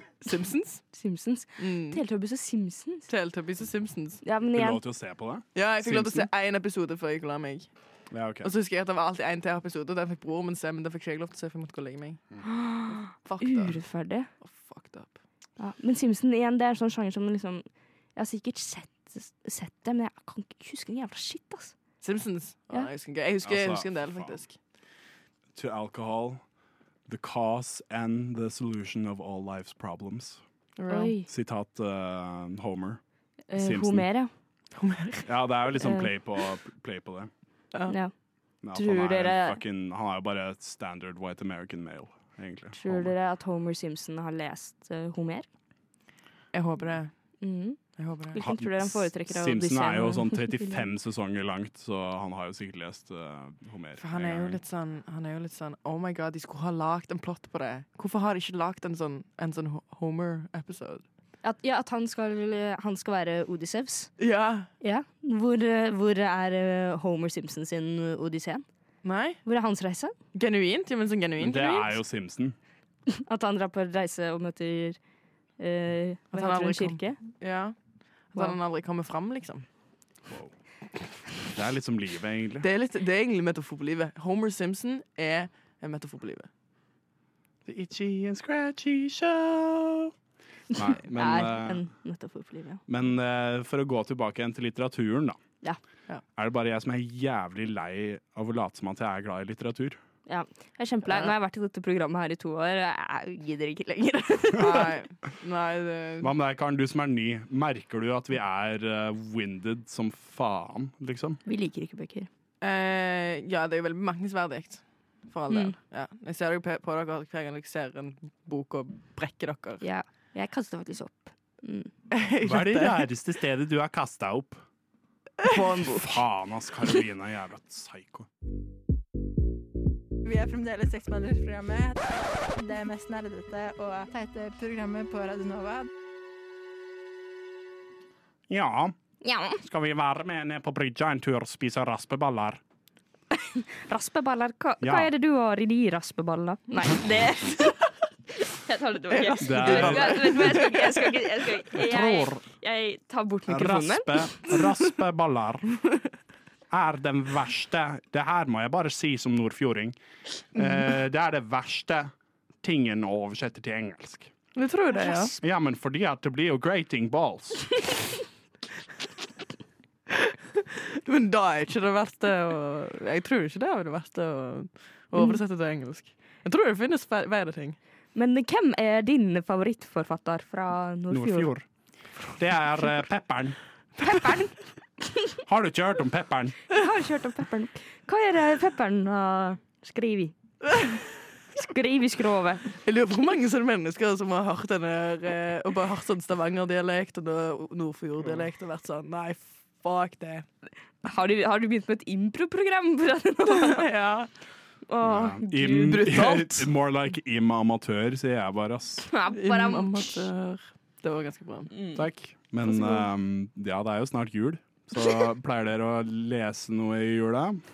Simpsons. Simpsons. Mm. Teletubbies og Simpsons. Teletubbies og Simpsons. Ja, men Du igjen, lov til å se på det? Ja, jeg fikk lov til å se Simpson? én episode før jeg la meg. Ja, ok. Og så husker jeg at det var alltid én til episode, og den fikk broren min se, men den fikk ikke jeg lov til å se, for jeg måtte gå og legge meg. Mm. Fucked up. urettferdig. Oh, fucked up. Ja, men Simpsons igjen, det er en sånn sjanger som liksom Jeg har sikkert sett, sett det, men jeg kan ikke huske en jævla shit, ass. Simpsons. Å, Ja. jeg, husker, ikke. jeg, husker, jeg Altså, husker en del, faen. faktisk. To alcohol, the cause and the solution of all life's problems. Oi. Sitat eh, Homer. Eh, Simpson. Homer, ja. Ja, det er jo liksom Eh. play på, play på det. ja. Men at Tror han, er dere- en fucking, han er jo bare et standard white American male, egentlig. Tror dere at Homer Simpson har lest eh, Homer? Jeg håper det. Mhm. Jeg håper det. Hvilken tror dere han foretrekker av Simpson disse- er jo sånn 35 sesonger langt, så han har jo sikkert lest eh, Homer. For han en er jo gang. litt sånn, han er jo litt sånn Oh my god, de skulle ha lagd en plott på det. Hvorfor har de ikke lagd en sånn, en sånn Ho- Homer-episode? At, ja, at han skal, han skal være Odysseus. Ja. Ja. Hvor, eh, hvor er eh, Homer Simpson sin Odysseen? Nei? Hvor er hans reise? Genuint? Ja, men sånn Men genuint, det genuint. er jo Simpson. At han drar på reise og møter eh, At hva heter han det, en aldri kom. kirke? Ja. At Wow. han aldri kommer fram, liksom. Wow. Det er litt som livet, egentlig. Det er, litt, det er egentlig metafor på livet. Homer Simpson er en metafor på livet. The itchy and scratchy show. Nei, men, er eh, en metafor for livet. men eh, for å gå tilbake igjen til litteraturen, da. Ja. Ja. Er det bare jeg som er jævlig lei av å late som at jeg er glad i litteratur? Jeg er kjempelei. Nå har jeg vært i dette programmet her i to år. Jeg gidder ikke lenger. Nei, nei det, Hva med deg, Karen, du som er ny. Merker du at vi er eh, winded som faen, liksom? Vi liker ikke bøker. eh, Ja, det er jo veldig bemerkelsesverdig. For all del. Mm. Ja. Jeg ser jo på på dere hver gang dere ser en bok og brekker dere. Ja. Jeg kaster faktisk opp. Mm. Hva er det rareste stedet du har kasta opp? På en bok. Faen, ass. Karoline er jævla psyko. Vi er fremdeles Sexbehandlingsprogrammet. Det mest nerdete og teite programmet på Radio Nova. Ja, Ja. skal vi være med ned på brygga en tur og spise raspeballer? Raspeballer. Hva, Ja. hva er det du har i de raspeballer? Nei, det Jeg tar det tilbake. Det Vet du er hva, vet du hva, jeg skal ikke Jeg, skal ikke, jeg, skal ikke, jeg, Tror- jeg tar bort mikrofonen min. raspe, raspeballer er den verste Det her må jeg bare si som nordfjording. Eh, det er det verste tingen å oversette til engelsk. Vi tror det, ja. Ja, men fordi at det blir jo grating balls. Men da er ikke det verste å Jeg tror ikke det er det verste å å oversette til engelsk. Jeg tror det finnes fe- verre ting. Men hvem er din favorittforfatter fra Nordfjord? Nordfjord. Det er eh, pepperen. Pepperen! Har du ikke hørt om pepperen? Jeg har ikke hørt om Pepperen. Hva er det Pepperen har skrevet? Skriv i skrovet. Jeg lurer på hvor mange sånne mennesker som har hørt denne eh, og bare hørt sånn Stavanger-dialekt og da Nordfjord-dialekt og vært sånn Nei, fuck det. Har du, har du begynt med et improprogram? for at- ja. Åh, Im- Brutalt. More like im amatør, sier jeg bare, ass. ja, bare- Mm. Amatør. Det var ganske bra. Takk. Men ehm, ja, det er jo snart jul. Så pleier dere å lese noe i jula?